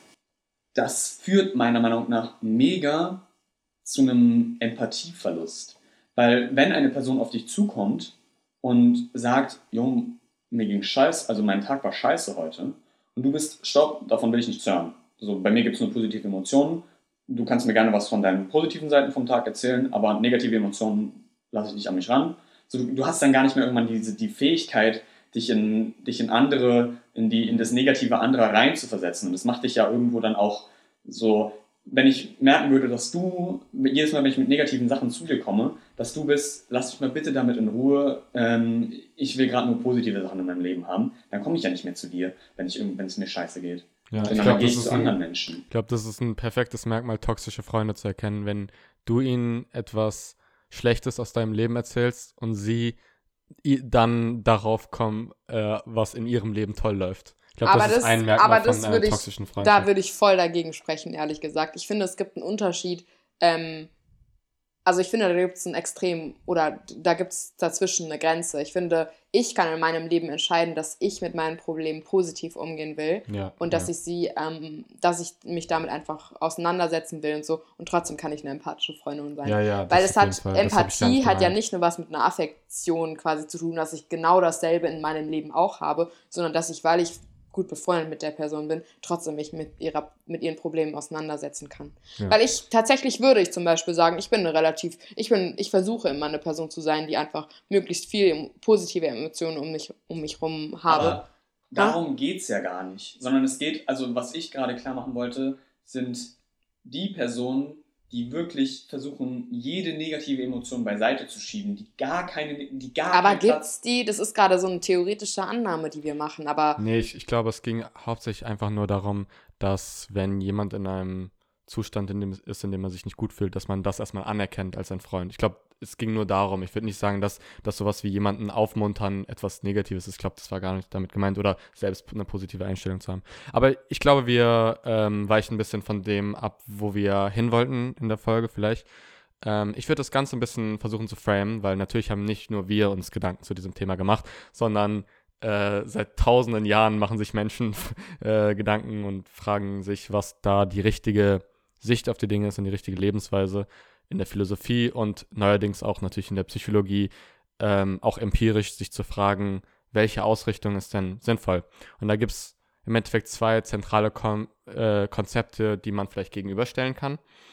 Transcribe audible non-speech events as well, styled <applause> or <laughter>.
das führt meiner Meinung nach mega zu einem Empathieverlust. Weil wenn eine Person auf dich zukommt und sagt, Jo, mir ging scheiße, also mein Tag war scheiße heute, und du bist, stopp, davon will ich nichts hören. Also bei mir gibt es nur positive Emotionen. Du kannst mir gerne was von deinen positiven Seiten vom Tag erzählen, aber negative Emotionen lasse ich nicht an mich ran. Also du, du hast dann gar nicht mehr irgendwann diese, die Fähigkeit, dich in, dich in andere, in, die, in das Negative anderer reinzuversetzen. Und das macht dich ja irgendwo dann auch so, wenn ich merken würde, dass du, jedes Mal, wenn ich mit negativen Sachen zu dir komme, dass du bist, lass mich mal bitte damit in Ruhe, ähm, ich will gerade nur positive Sachen in meinem Leben haben, dann komme ich ja nicht mehr zu dir, wenn es mir scheiße geht. Ja, ich glaube, das, glaube, das ist ein perfektes Merkmal, toxische Freunde zu erkennen, wenn du ihnen etwas Schlechtes aus deinem Leben erzählst und sie dann darauf kommen, äh, was in ihrem Leben toll läuft. Ich glaube, das, das, ist ein Merkmal aber das von einer toxischen Freundschaft. Da würde ich voll dagegen sprechen, ehrlich gesagt. Ich finde, es gibt einen Unterschied. Ähm, also ich finde, da gibt es ein Extrem oder da gibt es dazwischen eine Grenze. Ich finde, ich kann in meinem Leben entscheiden, dass ich mit meinen Problemen positiv umgehen will ja, und dass ja. ich sie, ähm, dass ich mich damit einfach auseinandersetzen will und so. Und trotzdem kann ich eine empathische Freundin sein. Ja, ja, Weil es hat, Empathie hat ja nicht nur was mit einer Affektion quasi zu tun, dass ich genau dasselbe in meinem Leben auch habe, sondern dass ich, weil ich gut befreundet mit der Person bin, trotzdem mich mit, ihrer, mit ihren Problemen auseinandersetzen kann. Ja. Weil ich tatsächlich würde ich zum Beispiel sagen, ich bin eine relativ, ich bin, ich versuche immer eine Person zu sein, die einfach möglichst viel positive Emotionen um mich, um mich rum habe. Aber darum geht es ja gar nicht. Sondern es geht, also was ich gerade klar machen wollte, sind die Personen, die wirklich versuchen, jede negative Emotion beiseite zu schieben, die gar keine, die gar Aber gibt's die, das ist gerade so eine theoretische Annahme, die wir machen, aber. Nee, ich, ich glaube, es ging hauptsächlich einfach nur darum, dass wenn jemand in einem Zustand in dem ist, in dem man sich nicht gut fühlt, dass man das erstmal anerkennt als ein Freund. Ich glaube, es ging nur darum. Ich würde nicht sagen, dass, dass sowas wie jemanden aufmuntern etwas Negatives ist. Ich glaube, das war gar nicht damit gemeint oder selbst eine positive Einstellung zu haben. Aber ich glaube, wir ähm, weichen ein bisschen von dem ab, wo wir hin wollten in der Folge vielleicht. Ähm, ich würde das Ganze ein bisschen versuchen zu framen, weil natürlich haben nicht nur wir uns Gedanken zu diesem Thema gemacht, sondern äh, seit tausenden Jahren machen sich Menschen <laughs> äh, Gedanken und fragen sich, was da die richtige Sicht auf die Dinge ist und die richtige Lebensweise in der Philosophie und neuerdings auch natürlich in der Psychologie, ähm, auch empirisch sich zu fragen, welche Ausrichtung ist denn sinnvoll. Und da gibt es im Endeffekt zwei zentrale Kon äh, Konzepte, die man vielleicht gegenüberstellen kann.